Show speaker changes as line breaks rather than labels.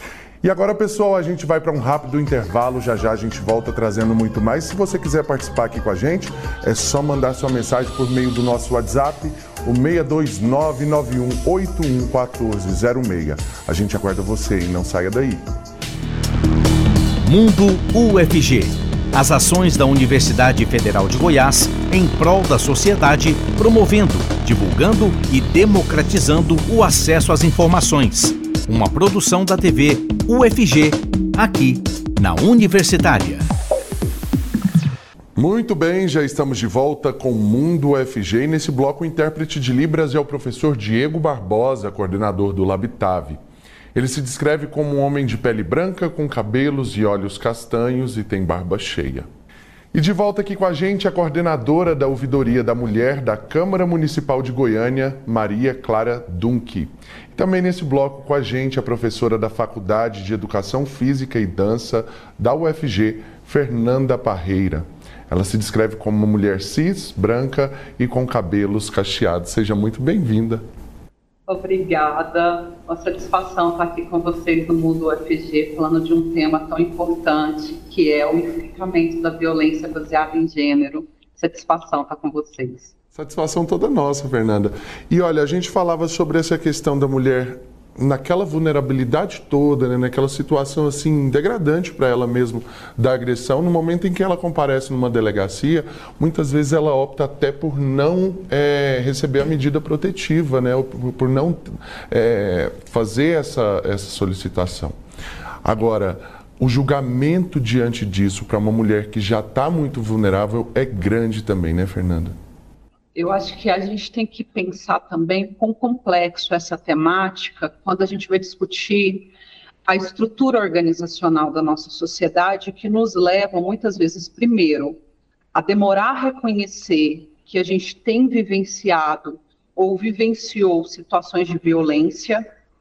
E agora, pessoal, a gente vai para um rápido intervalo. Já já a gente volta trazendo muito mais. Se você quiser participar aqui com a gente, é só mandar sua mensagem por meio do nosso WhatsApp, o 62991811406. A gente aguarda você e não saia daí.
Mundo UFG. As ações da Universidade Federal de Goiás em prol da sociedade, promovendo, divulgando e democratizando o acesso às informações uma produção da TV UFG, aqui na Universitária.
Muito bem, já estamos de volta com o Mundo UFG e nesse bloco o intérprete de Libras é o professor Diego Barbosa, coordenador do Labitave. Ele se descreve como um homem de pele branca, com cabelos e olhos castanhos e tem barba cheia. E de volta aqui com a gente a coordenadora da Ouvidoria da Mulher da Câmara Municipal de Goiânia, Maria Clara Dunque. E também nesse bloco com a gente a professora da Faculdade de Educação Física e Dança da UFG, Fernanda Parreira. Ela se descreve como uma mulher cis, branca e com cabelos cacheados. Seja muito bem-vinda.
Obrigada. Uma satisfação estar aqui com vocês no Mundo UFG, falando de um tema tão importante que é o enfrentamento da violência baseada em gênero. Satisfação estar com vocês.
Satisfação toda nossa, Fernanda. E olha, a gente falava sobre essa questão da mulher naquela vulnerabilidade toda, né, naquela situação assim degradante para ela mesmo da agressão, no momento em que ela comparece numa delegacia, muitas vezes ela opta até por não é, receber a medida protetiva, né, por, não é, fazer essa, essa solicitação. Agora, o julgamento diante disso para uma mulher que já está muito vulnerável é grande também, né, Fernanda?
Eu acho que a gente tem que pensar também quão complexo essa temática quando a gente vai discutir a estrutura organizacional da nossa sociedade que nos leva muitas vezes primeiro a demorar a reconhecer que a gente tem vivenciado ou vivenciou situações de violência